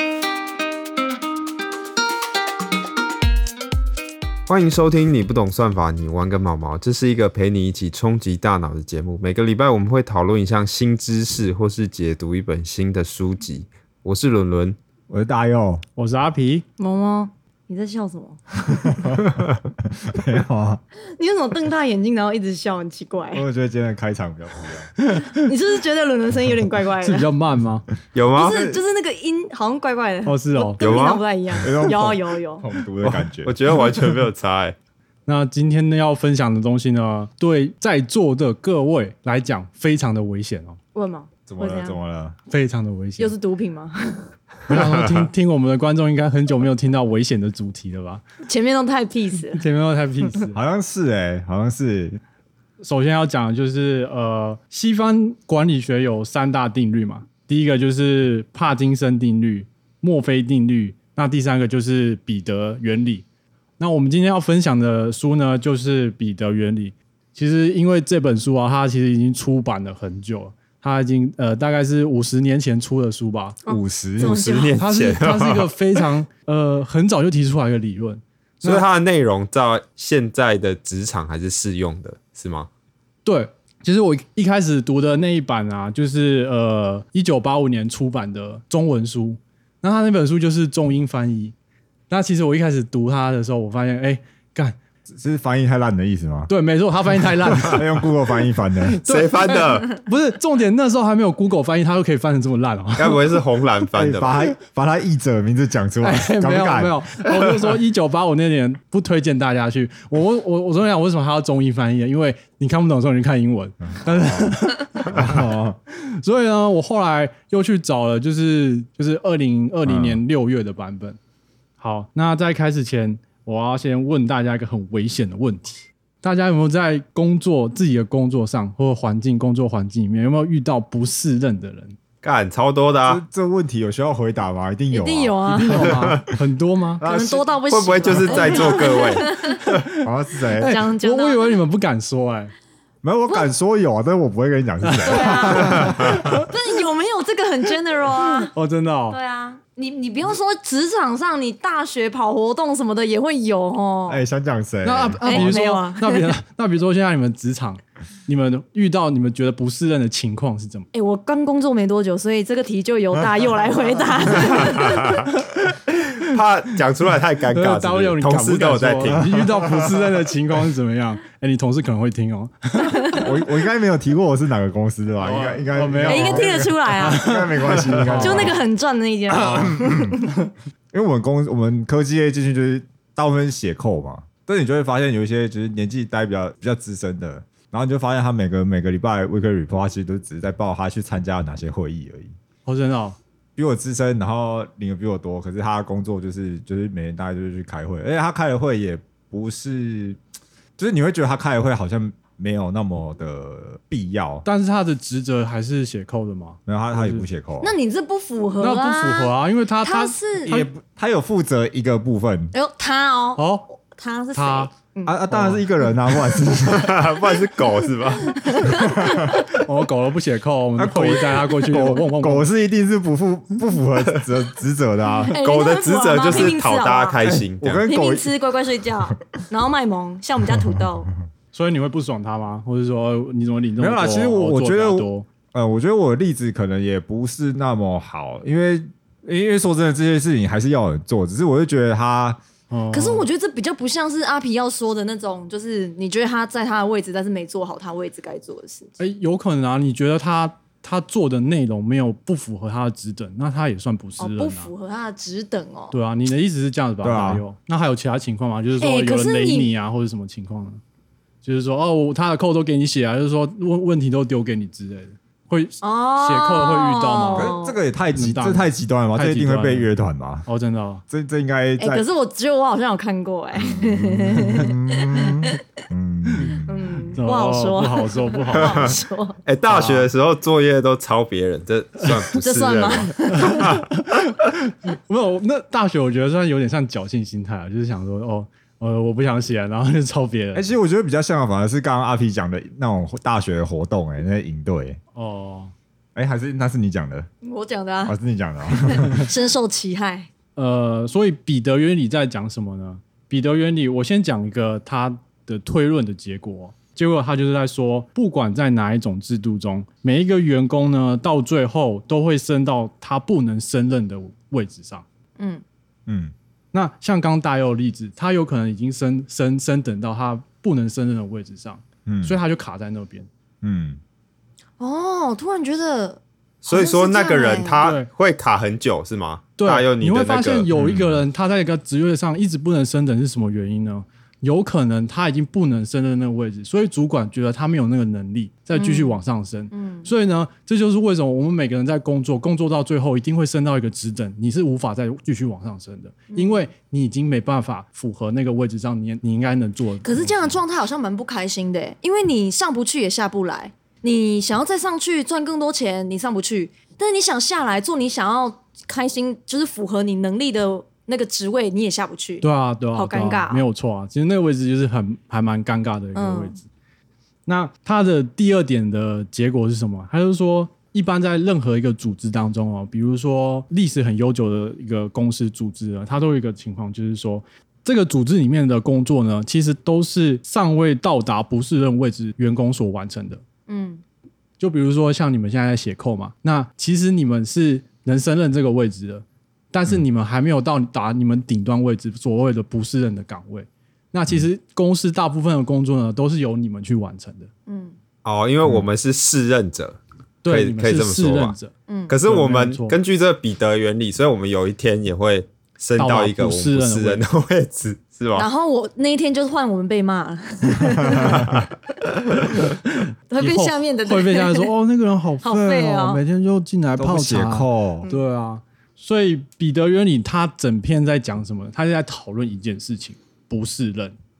欢迎收听《你不懂算法，你玩个毛毛》，这是一个陪你一起冲击大脑的节目。每个礼拜我们会讨论一项新知识，或是解读一本新的书籍。我是伦伦，我是大佑，我是阿皮，毛毛，你在笑什么？没有啊，你为什么瞪大眼睛，然后一直笑？很奇怪。我觉得今天的开场比较不一样。你是不是觉得伦伦声音有点怪怪是比的？较慢 吗？有吗不？是，就是那个音好像怪怪的，哦，是哦。跟有平吗常不太一样。有有啊有有，统独的感觉 我，觉得完全没有差、欸。那今天呢要分享的东西呢，对在座的各位来讲非常的危险哦，问吗？怎么会这了？样怎么了？非常的危又险。是毒品吗？我想说听听我们的观众应该很久没有听到危险的主题了 吧？前面都太 peace 了。前面都太 peace 了。好像是哎、好像是首先要讲的就是呃，西方管理学有三大定律嘛，第一个就是帕金森定律、墨菲定律，那第三个就是彼得原理。那我们今天要分享的书呢，就是彼得原理。其实因为这本书啊，它其实已经出版了很久了，它已经呃大概是五十年前出的书吧。五十、这么十年它是前，啊它是一个非常呃很早就提出来的理论，所以它的内容在现在的职场还是适用的，是吗？对，其实我一开始读的那一版啊，就是呃一九八五年出版的中文书，那他那本书就是中英翻译。那其实我一开始读它的时候，我发现，哎，干，是翻译太烂的意思吗？ 对，没错，它翻译太烂了，他用 Google 翻译 翻的，谁翻 的？不是重点。那时候还没有 Google 翻译，它就可以翻成这么烂哦。该不会是红蓝翻哎的吧？把他把他译者的名字讲出来，哎， 敢 不没有敢？没有，我就说一九八五那年不推荐大家去。我我我我昨想为什么还要中英翻译？啊因为你看不懂的时候你就看英文，但是哦 所以呢，我后来又去找了、就是，就是二零二零年六月的版本。好，那在开始前，我要先问大家一个很危险的问题：大家有没有在工作自己的工作上或者环境工作环境里面有没有遇到不适任的人？干超多的这啊！这问题有需要回答吗？一定一有、啊，定有啊一，定有吗？很多吗？可能多到不行会啊。不会就是在座各 位？好像是谁？哎讲讲我到我以为你们不敢说哎、没有，我敢说有啊，但是我不会跟你 讲是哦谁。对啊，不是有没有这个很 general 啊？哦，真的哦对，啊，你你不用说职场上，你大学跑活动什么的也会有哦。哎、想讲 谁？那那那比如没有说啊，那比如 那比如说现在你们职场，你们遇到你们觉得不适任的情况是怎么？哎、我刚工作没多久，所以这个题就由大佑来 回答。啊怕讲出来太尴对 尬，呃导是游，不你是敢同不啊事敢都有在说听。 你遇到不适任的情况是怎么样？ 哎，你同事可能会听 哦。我我应该没有提过我是哪个公司的吧？应该应该我没有 哎应该听得 出来啊，应该没关系，应该就那个很赚的那间。因为我们公我们科技业进去就是大部分是写扣嘛，但是你就会发现有一些就是年纪待比较比较资深的，然后你就发现他每个每个礼拜 weekly report 他其实都只是在报他去参加了哪些会议而已。好真的哦，比我资深，然后领的比我多，可是他的工作就是就是每天大概就是去开会，而且他开的会也不是，就是你会觉得他开的会好像没有那么的必要，但是他的职责还是写扣的嘛，然后他他也不写扣、啊，那你这不符合那啊，不符合啊，因为他他他是也不他有负责一个部分哎呦他哦，哦，他是谁？他嗯啊啊，当然是一个人啊，不然是不然是狗是吧？哦狗都不写扣，我们啊狗会议带他过去，狗汪汪汪狗是一定是不符不符合职职责 的啊。 哎狗的职责就是啊讨大家。开心。哎我这样跟拼狗命吃，乖乖睡觉，然后卖萌，像我们家土 豆。哦所以你会不爽他吗？或者说呃你怎么领这么没有啦多哦其实我我做觉比得较我多呃，我觉得我的例子可能也不是那么好，因为因为说真的，这些事情还是要有人做，只是我就觉得他哦可是我觉得这比较不像是阿皮要说的那种，就是你觉得他在他的位置，但是没做好他位置该做的事情。哎，有可能啊，你觉得他他做的内容没有不符合他的职等，那他也算不适哦，任不啊。符合他的职等哦。对啊，你的意思是这样子吧？对啊大佑那还有其他情况吗？就是说哎有可是人雷你你啊，或者什么情况呢？就是说哦，我他的扣都给你写啊，就是说问问题都丢给你之类的，会哦，写扣会遇到吗可哦是这个也太极，嗯当这太极端了吧？太这极一定会被约谈吧？哦，真的、哦，这这应该哎、可在是我只有我好像有看过哎、嗯，嗯，哦不好说 不好说，不好不说。好说，哎、啊大学的时候作业都抄别人，这算不 这是算人吗？没有，那大学我觉得算有点像侥幸心态啊，就是想说哦，呃，我不想写，然后就抄别人。哎、其实我觉得比较像的反而是刚刚阿皮讲的那种大学活动、哎，那些营队、哦，哎、还是那是你讲的，我讲的还、啊，是你讲的、啊？深受其害。呃，所以彼得原理在讲什么呢？彼得原理，我先讲一个他的推论的结果。结果他就是在说，不管在哪一种制度中，每一个员工呢，到最后都会升到他不能胜任的位置上。嗯，嗯，那像刚刚大佑的例子，他有可能已经升升升等到他不能胜任的位置上，嗯所以他就卡在那边。嗯，哦，突然觉得所以说那个好像人是这样欸对他会卡很久是吗？对，大佑你的会那发现个嗯有一个人他在一个职位上一直不能升等是什么原因呢？有可能他已经不能升任那个位置，所以主管觉得他没有那个能力再继续往上升。嗯所以呢，这就是为什么我们每个人在工作，工作到最后一定会升到一个职等，你是无法再继续往上升的，因为你已经没办法符合那个位置上你你应该能做的。可是这样的状态好像蛮不开心的欸，因为你上不去也下不来，你想要再上去赚更多钱，你上不去；但是你想下来做你想要开心，就是符合你能力的那个职位，你也下不去。对啊，对啊，好对啊尴尬哦没有错啊。其实那个位置就是很还蛮尴尬的一嗯个位置。那他的第二点的结果是什么？啊他就说，一般在任何一个组织当中哦，比如说历史很悠久的一个公司组织啊，它都有一个情况，就是说。这个组织里面的工作呢，其实都是尚未到达不适任位置员工所完成的。嗯，就比如说像你们现在在写扣嘛，那其实你们是能胜任这个位置的，但是嗯你们还没有到达你们顶端位置，所谓的不适任的岗位。那其嗯实公司大部分的工作呢，都是由你们去完成的，哦，嗯因为我们是试任者，可对，以你们可以是这么适说吧任者，嗯可是我对没们有错根据这个彼得原理，所以我们有一天也会升到到了一个我不们适不任的适任的位置，是吧？然后我那一天就是换我们被骂 了，会被以后下面的会被下面说哦，那个人好好废哦每天就进来都泡不写茶，嗯扣，对啊。所以彼得原理他整篇在讲什么？他是在讨论一件事情：不适任。